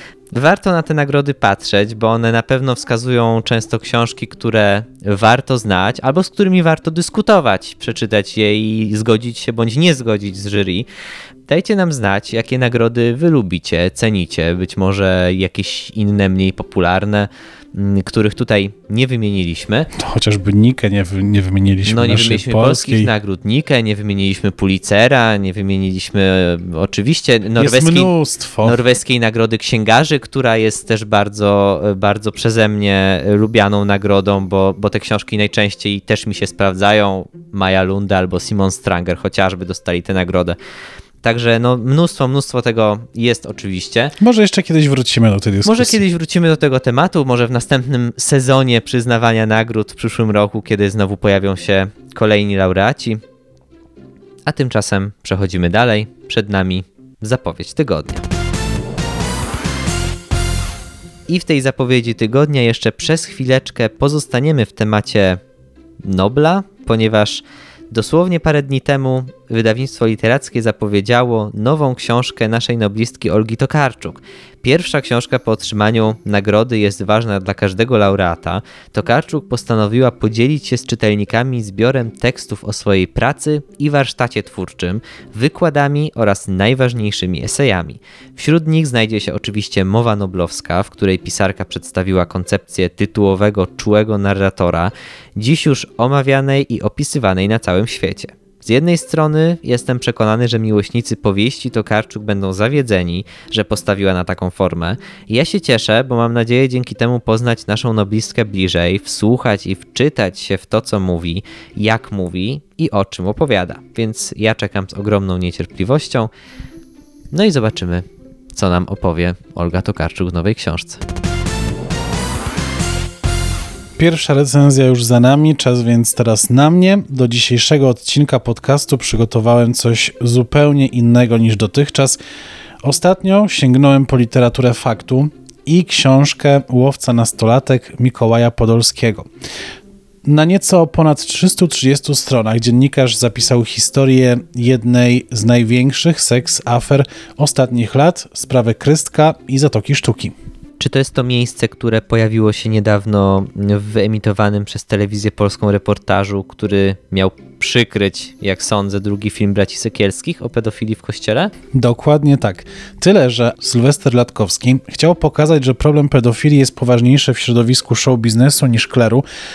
Warto na te nagrody patrzeć, bo one na pewno wskazują często książki, które warto znać, albo z którymi warto dyskutować, przeczytać je i zgodzić się bądź nie zgodzić z jury. Dajcie nam znać, jakie nagrody wy lubicie, cenicie, być może jakieś inne, mniej popularne. Mm, których tutaj nie wymieniliśmy. To chociażby Nikę nie, nie wymieniliśmy. No nie wymieniliśmy polskiej. polskich nagród Nikę, nie wymieniliśmy Pulitzera, nie wymieniliśmy oczywiście norweskiej, norweskiej nagrody księgarzy, która jest też bardzo, bardzo przeze mnie lubianą nagrodą, bo, bo te książki najczęściej też mi się sprawdzają. Maja Lunde albo Simon Stranger chociażby dostali tę nagrodę. Także no, mnóstwo, mnóstwo tego jest oczywiście. Może jeszcze kiedyś wrócimy do tej dyskusji. Może kiedyś wrócimy do tego tematu, może w następnym sezonie przyznawania nagród w przyszłym roku, kiedy znowu pojawią się kolejni laureaci. A tymczasem przechodzimy dalej. Przed nami zapowiedź tygodnia. I w tej zapowiedzi tygodnia jeszcze przez chwileczkę pozostaniemy w temacie Nobla, ponieważ Dosłownie parę dni temu wydawnictwo literackie zapowiedziało nową książkę naszej noblistki Olgi Tokarczuk. Pierwsza książka po otrzymaniu nagrody jest ważna dla każdego laureata. Tokarczuk postanowiła podzielić się z czytelnikami zbiorem tekstów o swojej pracy i warsztacie twórczym, wykładami oraz najważniejszymi esejami. Wśród nich znajdzie się oczywiście mowa noblowska, w której pisarka przedstawiła koncepcję tytułowego czułego narratora, dziś już omawianej i opisywanej na całym świecie. Z jednej strony jestem przekonany, że miłośnicy powieści Tokarczuk będą zawiedzeni, że postawiła na taką formę. ja się cieszę, bo mam nadzieję dzięki temu poznać naszą noblistkę bliżej, wsłuchać i wczytać się w to, co mówi, jak mówi i o czym opowiada. Więc ja czekam z ogromną niecierpliwością. No i zobaczymy, co nam opowie Olga Tokarczuk w nowej książce. Pierwsza recenzja już za nami, czas więc teraz na mnie. Do dzisiejszego odcinka podcastu przygotowałem coś zupełnie innego niż dotychczas. Ostatnio sięgnąłem po literaturę faktu i książkę Łowca nastolatek Mikołaja Podolskiego. Na nieco ponad 330 stronach dziennikarz zapisał historię jednej z największych seks afer ostatnich lat, sprawę Krystka i Zatoki Sztuki. Czy to jest to miejsce, które pojawiło się niedawno w wyemitowanym przez telewizję polską reportażu, który miał przykryć, jak sądzę, drugi film braci Sekielskich o pedofilii w kościele? Dokładnie tak. Tyle, że Sylwester Latkowski chciał pokazać, że problem pedofilii jest poważniejszy w środowisku show biznesu niż kleru.